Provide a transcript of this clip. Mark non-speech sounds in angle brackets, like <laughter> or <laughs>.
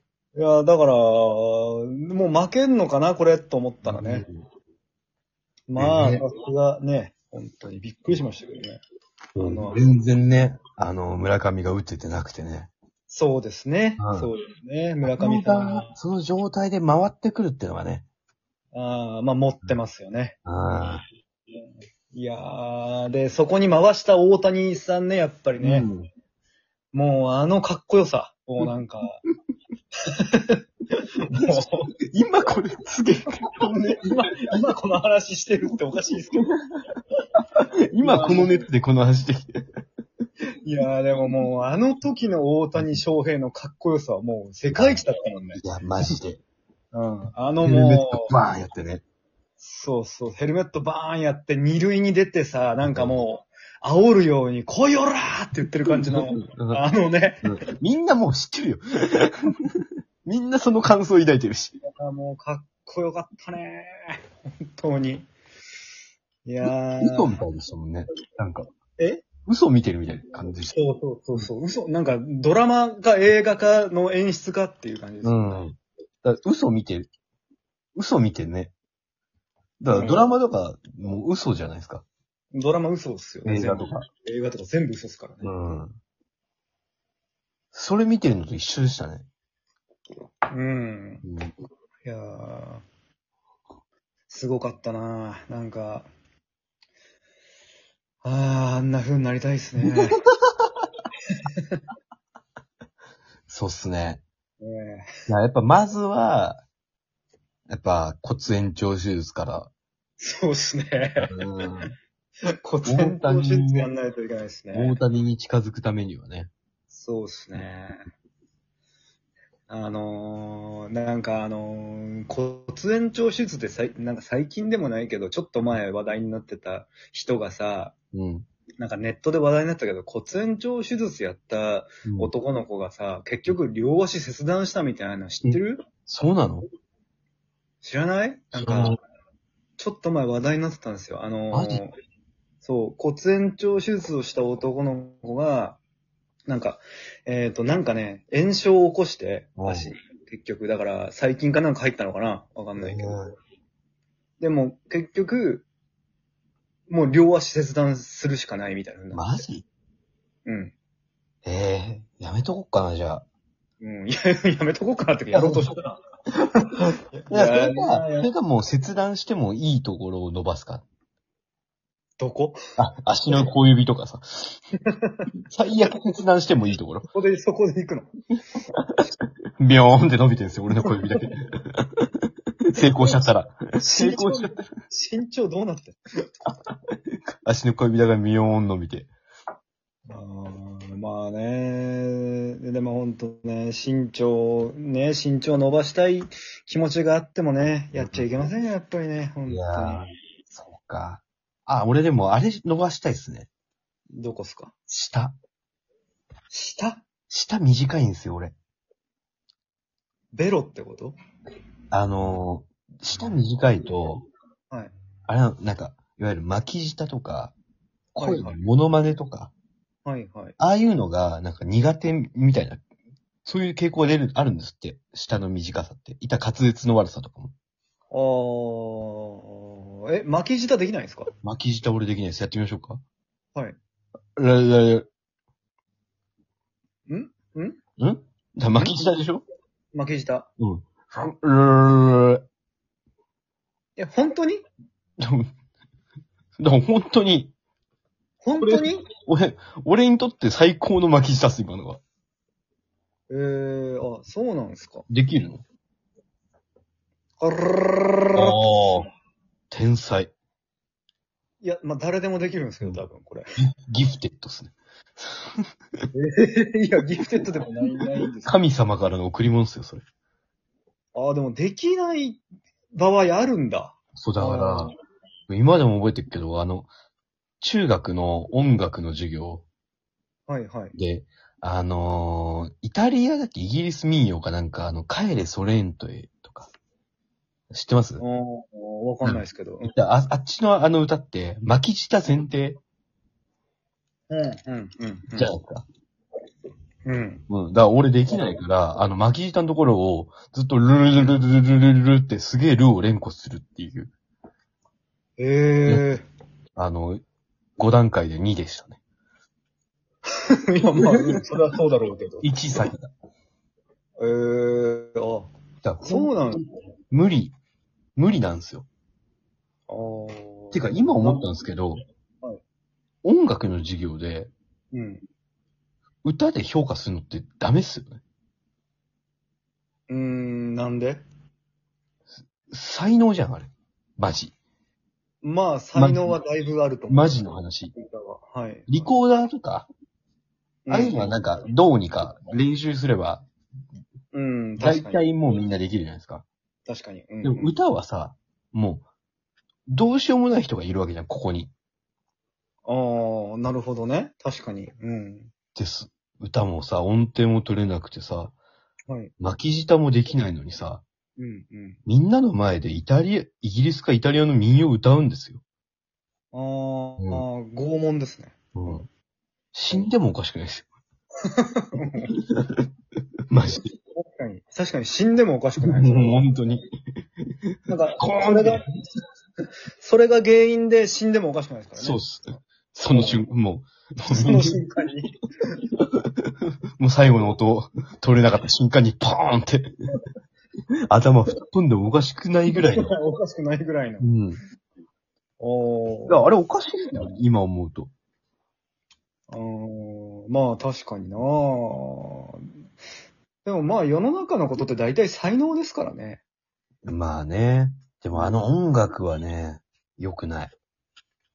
いや、だから、もう負けんのかな、これ、と思ったらね。。まあ、ねさすがね、本当にびっくりしましたけどね。うあのん、全然ね、あの、村上が打っててなくてね。そうですね。うんそうですね。村上さんが。その状態で回ってくるっていうのがね。あーまあ、持ってますよね。あいやー、で、そこに回した大谷さんね、やっぱりあね。もうあのかっこよさ。もうなん <laughs> か。 <laughs> もう、今これすげえ。今、今この話してるっておかしいですけど。今このネットでこの話できて。いやーでももうあの時の大谷翔平のかっこよさはもう世界一だったもんね。いや、マジで。うん。あのヘルメットもう、バーンやってね。そうそう、ヘルメットバーンやって二塁に出てさ、なんかもう、煽るように、来いよらーって言ってる感じの、あのね、うんみんなもう知ってるよ。 <laughs> みんなその感想を抱いてるし。あもうかっこよかったねー。本当に。いやー。嘘みたいでしたもんね。なんか。え嘘見てるみたいな感じでしそうそうそうそう。嘘、なんか、ドラマか映画かの演出かっていう感じでた。す。うん。だから嘘見てる。嘘見てね。だからドラマとか、もう嘘じゃないですか。ドラマ嘘っすよね。映画とか。全部。映画とか全部嘘っすからね。うん。それ見てるのと一緒でしたね。うん。うんいやー、すごかったなーなんか、あー、あんな風になりたいっ <laughs> すね。ねそうっすね。えいや、やっぱまずは、やっぱ骨延長手術から。そうっすね。うん。骨伝導手術やんないといけないっすね大。谷に近づくためにはね。そうっすね。あのー、なんかあのー骨延長手術でさい、なんか最近でもないけど、ちょっと前話題になってた人がさ、うん。なんかネットで話題になったけど、骨延長手術やった男の子がさ、結局両足切断したみたいなの知ってるそうなの知らないなん知らないか、ちょっと前話題になってたんですよ。あのマジー、そう、骨延長手術をした男の子が、なんか、えっ、と、なんかね、炎症を起こして、うん足に。結局、だから、細菌かなんか入ったのかなわかんないけど。でも、結局、もう両足切断するしかないみたいな。マジうん。ええやめとこっかな、じゃあ。うん、いや、やめとこうかなって、やろうとしたな。いや、それいやか、それかもう切断してもいいところを伸ばすか。どこ <laughs> あ、足の小指とかさ。最悪切断してもいいところ。そこで、そこで行くの。ビョーンって伸びてるんですよ、俺の小指だ <laughs> け。成功しちゃったら。成身長功しちゃったら。身長どうなってん足の小指だけビヨーン伸びて。のあーまあね、でも本当ね、身長、ね、身長伸ばしたい気持ちがあってもね、やっちゃいけませんよ、やっぱりね、本い当やーに。、そうか。あ、俺でもあれ伸ばしたいっすね。どこっすか下。下下短いんですよ、俺。ベロってことあのー、下短いと、はい。あれな、なんか、いわゆる巻き舌とか、はい声のモノマネとか、はいはい。ああいうのが、なんか苦手みたいな、そういう傾向が出る、あるんですって。下の短さって。いた滑舌の悪さとかも。あー、え、巻き舌できないんですか巻き舌俺できないです。やってみましょうか。はい。ららんんら、んだ巻き舌でしょ巻き舌。らららえ、本当にでも、でも本当に、本当に俺、俺にとって最高の巻き舌っす、今のは。えー、あ、そうなんですか。できるのあららららああ。天才。いや、まあ、誰でもできるんですけど、多分これ。ギフテッドっすね。いや、ギフテッドでもない、ないんですあ神様からの贈り物っすよ、それ。あー、でもできない場合あるんだ。そう、だあから、今でも覚えてるけど、あの、中学の音楽の授業はいはい。で、あのーイタリアだっけイギリス民謡かなんか、あの、帰れソレントへとか、知ってますああ、わかんないですけど。うん、ああっちのあの歌って、巻き舌前提うん、うん。じゃないですか。うん。うん。だから俺できないから、あの、巻き舌のところをずっとルルルルルルルルルってすげえルを連呼するっていう、えあの、5段階で2でしたね。えー。いや、まあ、うんそれはそうだろうけど。 1先だ。 <laughs> ええー、あ、だからそうなんだ。無理。無理なんですよ。あーてか今思ったんですけどはい、音楽の授業でうん。歌で評価するのってダメっすよね。うーん、なんで才能じゃん、あれ。マジ。まあ、才能はだいぶあると思う。マジの話。歌は。はい。リコーダーとか、ああいうのははなんか、どうにか練習すれば、うん、大確かに。体もうみんなできるじゃないですか。確かに。うんでも歌はさ、もう、どうしようもない人がいるわけじゃん、ここに。ああ、なるほどね。確かに。うん。です。歌もさ、音程も取れなくてさ、はい。巻き舌もできないのにさ、うん、うん。みんなの前でイタリア、イギリスかイタリアの民謡を歌うんですよ。あー、あー拷問ですね。うん。死んでもおかしくないですよ。 <laughs> マジで。確かに。確かに死んでもおかしくない。もう本当に。なんか、こそれが、それが原因で死んでもおかしくないですからね。そうっす。その瞬間、もう、その瞬間に。 <laughs> もう最後の音を取れなかった瞬間にポーンって、頭吹っ飛んでもおかしくないぐらいの。おかしくないぐらいのう。ん。だおーからあれおかしいんだよ、今思うと。うーんまあ確かになでもまあ世の中のことって大体才能ですからね。まあね。でもあの音楽はね、良くない。